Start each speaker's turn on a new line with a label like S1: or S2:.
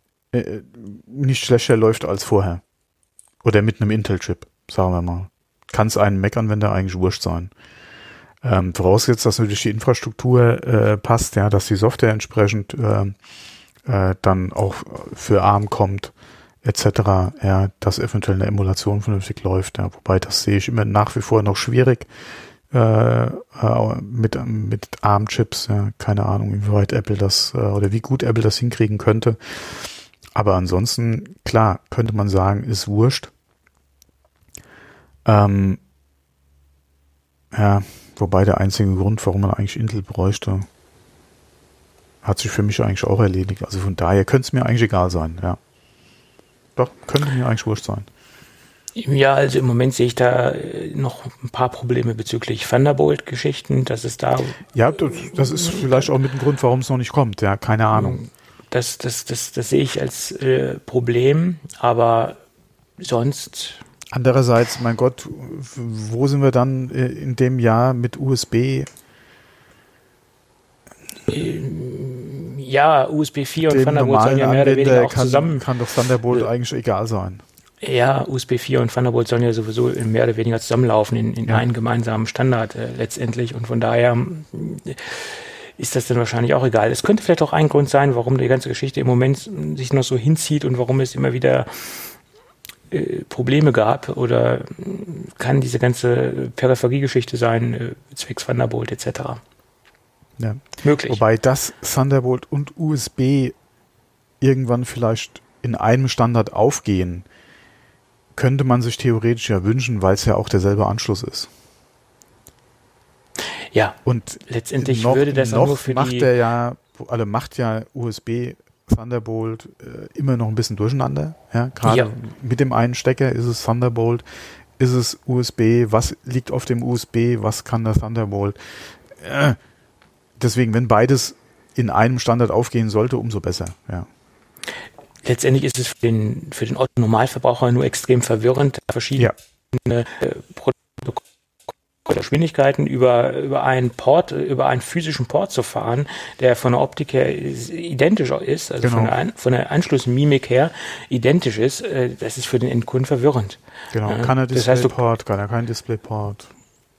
S1: äh, nicht schlechter läuft als vorher. Oder mit einem Intel-Chip, sagen wir mal. Kann es einem Mac-Anwender eigentlich wurscht sein. Ähm, vorausgesetzt, dass natürlich die Infrastruktur äh, passt, ja, dass die Software entsprechend äh, äh, dann auch für ARM kommt etc., ja, dass eventuell eine Emulation vernünftig läuft. Ja, wobei das sehe ich immer nach wie vor noch schwierig äh, äh, mit, mit ARM-Chips. Ja, keine Ahnung, inwieweit Apple das äh, oder wie gut Apple das hinkriegen könnte. Aber ansonsten, klar, könnte man sagen, ist wurscht. Ähm, ja, wobei der einzige Grund, warum man eigentlich Intel bräuchte, hat sich für mich eigentlich auch erledigt. Also von daher könnte es mir eigentlich egal sein, ja. Doch, könnte mir eigentlich wurscht sein.
S2: Ja, also im Moment sehe ich da äh, noch ein paar Probleme bezüglich Thunderbolt-Geschichten. Das ist da.
S1: Ja, das, das, ist vielleicht auch mit dem Grund, warum es noch nicht kommt. Ja, keine Ahnung.
S2: Das, das, das, das sehe ich als äh, Problem, aber sonst.
S1: Andererseits, mein Gott, wo sind wir dann äh, in dem Jahr mit USB?
S2: Ja, USB 4 und Thunderbolt sollen ja mehr oder weniger auch
S1: kann,
S2: zusammen.
S1: Kann doch Thunderbolt äh, eigentlich egal sein.
S2: Ja, USB 4 und Thunderbolt sollen ja sowieso mehr oder weniger zusammenlaufen in, in ja. einen gemeinsamen Standard äh, letztendlich. Und von daher äh, ist das dann wahrscheinlich auch egal. Es könnte vielleicht auch ein Grund sein, warum die ganze Geschichte im Moment sich noch so hinzieht und warum es immer wieder äh, Probleme gab oder kann diese ganze Peripheriegeschichte sein, äh, zwecks Thunderbolt etc.
S1: Ja. Möglich. Wobei das Thunderbolt und USB irgendwann vielleicht in einem Standard aufgehen, könnte man sich theoretisch ja wünschen, weil es ja auch derselbe Anschluss ist.
S2: Ja.
S1: Und letztendlich noch, würde das auch nur für macht die er ja, also macht ja USB Thunderbolt äh, immer noch ein bisschen durcheinander. Ja, gerade
S2: Ja.
S1: mit dem einen Stecker ist es Thunderbolt, ist es USB, was liegt auf dem USB, was kann der Thunderbolt. Äh, deswegen, wenn beides in einem Standard aufgehen sollte, umso besser. Ja.
S2: Letztendlich ist es für den, für den Otto-Normalverbraucher nur extrem verwirrend, verschiedene äh, Protokolle oder Geschwindigkeiten über, über einen Port, über einen physischen Port zu fahren, der von der Optik her is- identisch ist, also
S1: Genau.
S2: von, der Ein, von der Anschlussmimik her identisch ist, äh, das ist für den Endkunden verwirrend.
S1: Genau.
S2: Ja,
S1: kann er
S2: das heißt,
S1: Displayport, kann er kein Displayport.